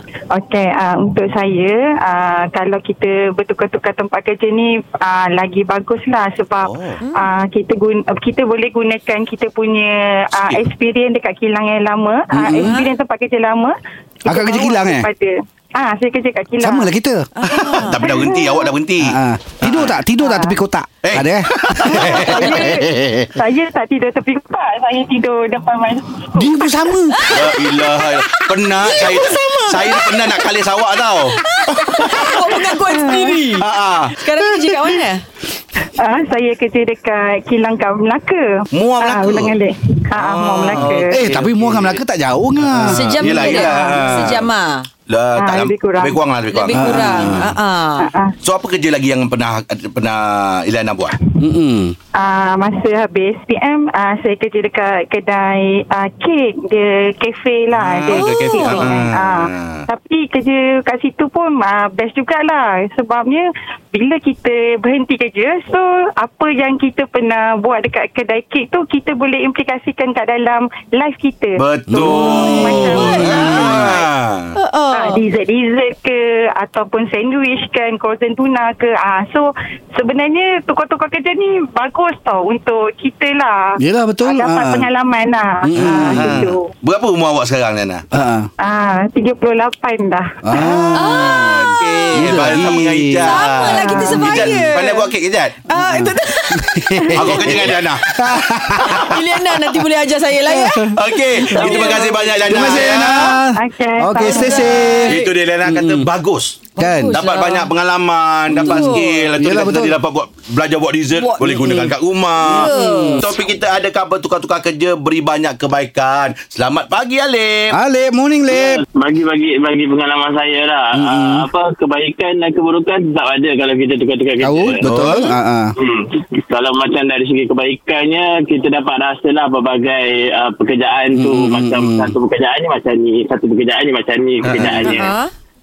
Okey, uh, untuk saya uh, kalau kita bertukar-tukar tempat kerja ni uh, lagi baguslah sebab oh. uh, kita guna, kita boleh gunakan kita punya uh, Skill. experience dekat kilang yang lama, uh, experience tempat kerja lama. kita Hmm. Akak kerja bawa kilang, eh? kepada- Ah, saya kerja kat kilang. Sama lah kita. Hmm. Tapi dah berhenti Awak dah berhenti Ah, Tidur tak? Tidur tak tepi kotak? Eh. Ada eh? saya, saya tak tidur tepi kotak, saya tidur depan microscope. Dia pun sama. Ya ilah Penat saya Saya dah penat nak kalis awak tau Buat pengakuan sendiri. Ah, ah. Sekarang ni kerja kat mana? Ah, saya kerja dekat kilang kat Melaka. Muar Melaka? Ah, Ulang Alik. Ah, ah, Muar Ah, Melaka. okey. Ah. Eh, tapi muang Melaka tak jauh ngah. Sejam yelah, lebih yelah. dah. Sejam ah. Lah, Ah, tak lam- lebih kurang. Lebih kurang lah Lebih kurang, Lebih kurang. Ha ah. Ah, ah. So apa kerja lagi yang pernah pernah Iliana buat? Mm-mm. Uh, masa habis PM uh, Saya kerja dekat kedai uh, Kek Dia kafe lah Dia kedai kafe. kek kan. Ah. Ah, Tapi kerja kat situ pun uh, Best jugalah Sebabnya Bila kita berhenti kerja So Apa yang kita pernah Buat dekat kedai kek tu Kita boleh implikasikan Kat dalam Life kita Betul. Macam Ah. Oh, Ah, dessert-dessert ke ataupun sandwich kan frozen tuna ke ah so sebenarnya tukar-tukar kerja ni bagus tau untuk kita lah Yelah, betul. ah, dapat Ah. Mm-hmm. pengalaman lah ah Ah. gitu Berapa umur awak sekarang Nana? Ah. ah 38 dah Ah. Eh, Okey, Muda baru lagi. sama dengan Ijat. Sama lah, kita sebaya. Ijat, pandai buat kek Ijat. Ah, itu tu. Aku kerja dengan Nana. Iliana nanti boleh ajar saya lah ya. Okey, terima kasih banyak Nana. Eh, Terima kasih Ana. Okey, Okey, stay sama-sama. safe. Itu dia Lena kata bagus. Kan? Bagus. Dapat lah. banyak pengalaman, dapat Betul. skill, lepas tu Yelah, dia kata betul. dia dapat buat belajar buat dessert, Buat- boleh gunakan kat rumah. Yeah. Topik kita ada kabar tukar-tukar kerja beri banyak kebaikan. Selamat pagi Alif. Alip, morning Lip. bagi-bagi bagi pengalaman saya lah. Mm-hmm. Uh, apa kebaikan dan keburukan tetap ada kalau kita tukar-tukar kerja. Tahu? Betul. Ah, ah. Hmm. Kalau macam dari segi kebaikannya kita dapat rasalah pelbagai uh, pekerjaan tu Hmm. macam satu pekerjaan ni macam ni, satu pekerjaan ni macam ni pekerjaannya. Ha.